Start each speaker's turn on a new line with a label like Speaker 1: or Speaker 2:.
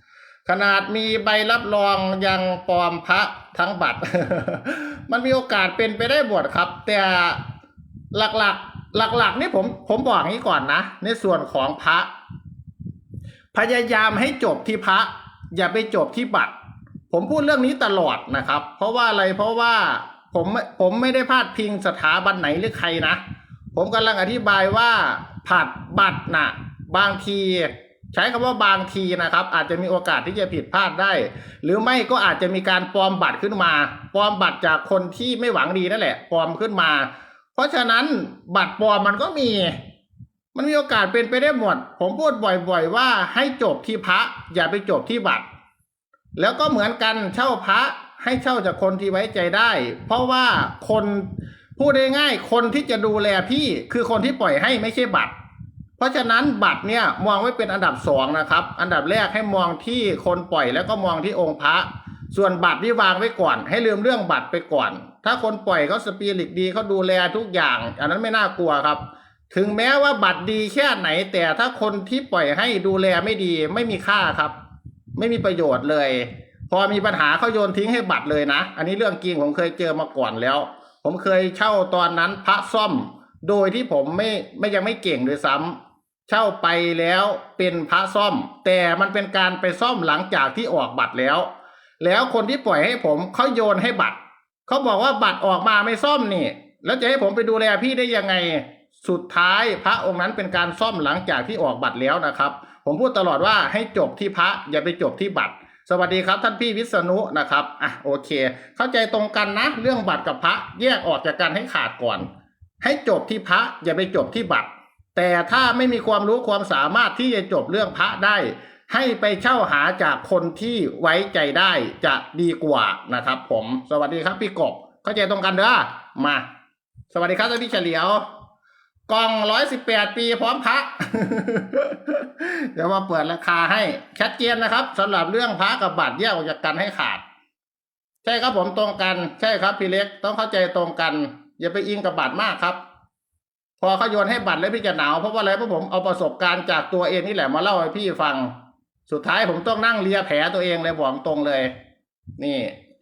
Speaker 1: ขนาดมีใบรับรองยังปลอมพระทั้งบัตร มันมีโอกาสเป็นไปได้หมดครับ แต่หลักๆ หลักๆนี่ผมผมบอกงี้ก่อนนะ ในส่วนของพระ พยายามให้จบที่พระ อย่าไปจบที่บัตร ผมพูดเรื่องนี้ตลอดนะครับ เพราะว่าอะไรเพราะว่าผมไม่ผมไม่ได้พาดพิงสถาบันไหนหรือใครนะ ผมกำลังอธิบายว่าผัดบัตรน่ะ บางที ใช้คำว่าบางทีนะครับ อาจจะมีโอกาสที่จะผิดพลาดได้ หรือไม่ก็อาจจะมีการปลอมบัตรขึ้นมาปลอมบัตรจากคนที่ไม่หวังดีนั่นแหละปลอมขึ้นมา เพราะฉะนั้นบัตรปลอมมันก็มี มันมีโอกาสเป็นไปได้หมด ผมพูดบ่อย ๆ ว่าให้จบที่พระ อย่าไปจบที่บัตร แล้วก็เหมือนกันเช่าพระให้เช่าจากคนที่ไว้ใจได้ เพราะว่าคนพูดได้ง่ายๆคนที่จะดูแลพี่คือคนที่ปล่อยให้ไม่ใช่บัตร เพราะฉะนั้นบัตรเนี่ยมองไว้เป็นอันดับสองนะครับ อันดับแรกให้มองที่คนปล่อยแล้วก็มองที่องค์พระ ส่วนบัตรที่วางไว้ก่อน ให้ลืมเรื่องบัตรไปก่อน ถ้าคนปล่อยเขาสปิริตดีเขาดูแลทุกอย่าง อันนั้นไม่น่ากลัวครับ ถึงแม้ว่าบัตรดีแค่ไหน แต่ถ้าคนที่ปล่อยให้ดูแลไม่ดีไม่มีค่าครับ ไม่มีประโยชน์เลย พอมีปัญหาเขาโยนทิ้งให้บัตรเลยนะ อันนี้เรื่องจริงผมเคยเจอมาก่อนแล้ว ผมเคยเช่าตอนนั้นพระซ่อม โดยที่ผมไม่ไม่ยังไม่เก่งด้วยซ้ำ เช่าไปแล้วเป็นพระซ่อม แต่มันเป็นการไปซ่อมหลังจากที่ออกบัตรแล้ว แล้วคนที่ปล่อยให้ผมเขาโยนให้บัตรเขาบอกว่าบัตรออกมาไม่ซ่อมนี่ แล้วจะให้ผมไปดูแลพี่ได้ยังไงสุดท้ายพระองค์นั้นเป็นการซ่อมหลังจากที่ออกบัตรแล้วนะครับ ผมพูดตลอดว่าให้จบที่พระอย่าไปจบที่บัตร สวัสดีครับท่านพี่วิษณุนะครับอะโอเค เข้าใจตรงกันนะ เรื่องบัตรกับพระแยกออกจากกันให้ขาดก่อน ให้จบที่พระอย่าไปจบที่บัตร แต่ถ้าไม่มีความรู้ความสามารถที่จะจบเรื่องพระได้ ให้ไปเช่าหาจากคนที่ไว้ใจได้จะดีกว่านะครับผม สวัสดีครับพี่กบ เข้าใจตรงกันเด้อมา สวัสดีครับท่านพี่เฉลียวกล่องร้อยสิบแปดปีพร้อมพระ เดี๋ยวมาเปิดราคาให้ ชัดเจนนะครับสำหรับเรื่องพระกับบัตรแยกออกจากกันให้ขาด ใช่ครับผมตรงกัน ใช่ครับพี่เล็กต้องเข้าใจตรงกัน อย่าไปอิงกับบัตรมากครับ พอเขาโยนให้บัตรแล้วพี่จะหนาวเพราะว่าอะไรเพราะผมเอาประสบการณ์จากตัวเองนี่แหละมาเล่าให้พี่ฟัง สุดท้ายผมต้องนั่งเลียแผลตัวเองเลยบอกตรงเลย นี่